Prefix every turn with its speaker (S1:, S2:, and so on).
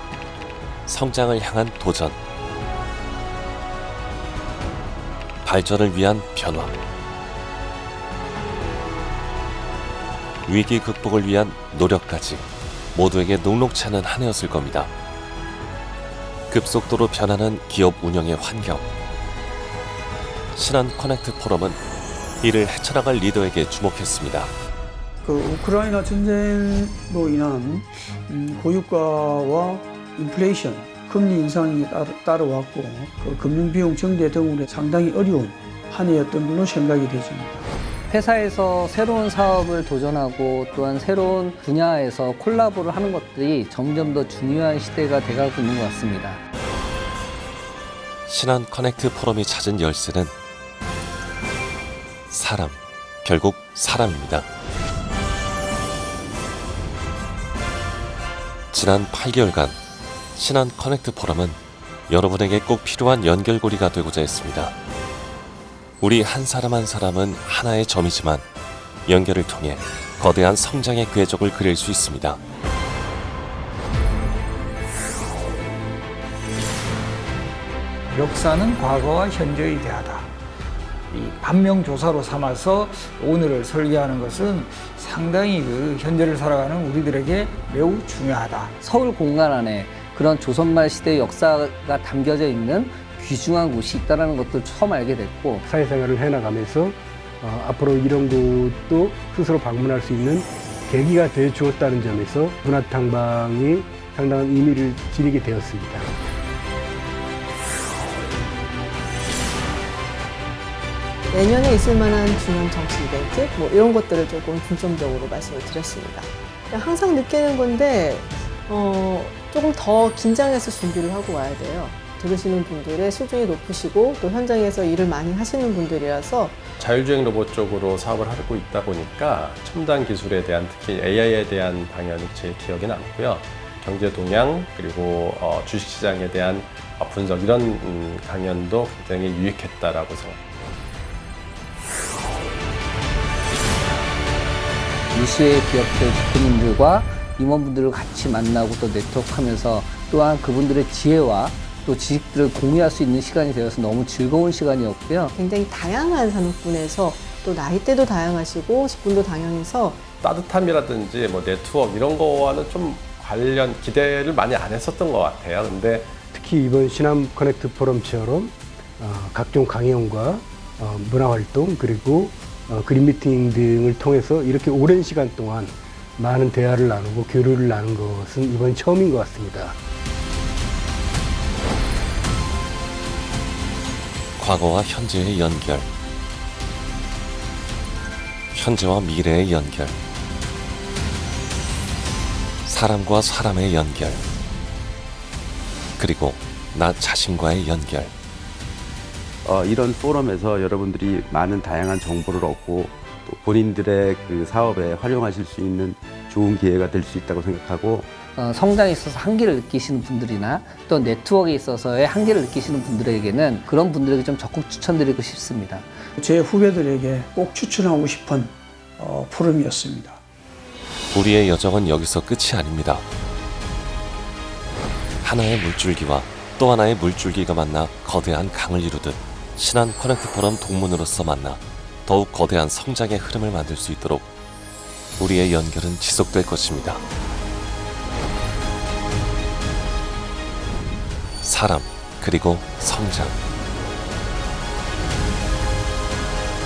S1: 성장을 향한 도전, 발전을 위한 변화, 위기 극복을 위한 노력까지 모두에게 녹록치 않은 한 해였을 겁니다. 급속도로 변하는 기업 운영의 환경. 신한 커넥트 포럼은 이를 헤쳐나갈 리더에게 주목했습니다.
S2: 그 우크라이나 전쟁으로 인한 음, 고유가와 인플레이션, 금리 인상이 따, 따라왔고 그 금융비용 증대 등으로 상당히 어려운 한 해였던 걸로 생각이 되집니다.
S3: 회사에서 새로운 사업을 도전하고 또한 새로운 분야에서 콜라보를 하는 것들이 점점 더 중요한 시대가 돼가고 있는 것 같습니다.
S1: 신한 커넥트 포럼이 찾은 열쇠는 사람, 결국 사람입니다. 지난 8개월간 신한 커넥트 포럼은 여러분에게 꼭 필요한 연결고리가 되고자 했습니다. 우리 한 사람 한 사람은 하나의 점이지만 연결을 통해 거대한 성장의 궤적을 그릴 수 있습니다.
S4: 역사는 과거와 현재에 대하다. 이 반명 조사로 삼아서 오늘을 설계하는 것은 상당히 그 현재를 살아가는 우리들에게 매우 중요하다.
S3: 서울 공간 안에 그런 조선말 시대의 역사가 담겨져 있는 귀중한 곳이 있다는 것도 처음 알게 됐고
S5: 사회생활을 해나가면서 어, 앞으로 이런 곳도 스스로 방문할 수 있는 계기가 되어 주었다는 점에서 문화탕방이 상당한 의미를 지니게 되었습니다.
S6: 내년에 있을 만한 중요한 정치 이벤트 뭐 이런 것들을 조금 중점적으로 말씀을 드렸습니다. 항상 느끼는 건데 어, 조금 더 긴장해서 준비를 하고 와야 돼요. 들으시는 분들의 수준이 높으시고 또 현장에서 일을 많이 하시는 분들이라서
S7: 자율주행 로봇 쪽으로 사업을 하고 있다 보니까 첨단 기술에 대한 특히 AI에 대한 방향이 제 기억에 남고요. 경제 동향 그리고 어, 주식시장에 대한 어, 분석 이런 음, 강연도 굉장히 유익했다라고 생각합니다.
S3: 유수의 기업들 대표님들과 임원분들을 같이 만나고 또 네트워크하면서 또한 그분들의 지혜와 또 지식들을 공유할 수 있는 시간이 되어서 너무 즐거운 시간이었고요.
S6: 굉장히 다양한 산업군에서 또 나이대도 다양하시고 직군도 다양해서
S7: 따뜻함이라든지 뭐 네트워크 이런 거와는 좀 관련 기대를 많이 안 했었던 것 같아요. 근데
S5: 특히 이번 신암 커넥트 포럼처럼 어, 각종 강연과 어, 문화활동 그리고 어, 그림 미팅 등을 통해서 이렇게 오랜 시간 동안 많은 대화를 나누고 교류를 나눈 것은 이번 처음인 것 같습니다.
S1: 과거와 현재의 연결, 현재와 미래의 연결, 사람과 사람의 연결, 그리고 나 자신과의 연결.
S8: 어, 이런 포럼에서 여러분들이 많은 다양한 정보를 얻고 또 본인들의 그 사업에 활용하실 수 있는 좋은 기회가 될 수 있다고 생각하고
S3: 어, 성장에 있어서 한계를 느끼시는 분들이나 또 네트워크에 있어서의 한계를 느끼시는 분들에게는 그런 분들에게 좀 적극 추천드리고 싶습니다.
S2: 제 후배들에게 꼭 추천하고 싶은 어, 포럼이었습니다.
S1: 우리의 여정은 여기서 끝이 아닙니다. 하나의 물줄기와 또 하나의 물줄기가 만나 거대한 강을 이루듯 신한 커넥트 포럼 동문으로서 만나 더욱 거대한 성장의 흐름을 만들 수 있도록 우리의 연결은 지속될 것입니다. 사람 그리고 성장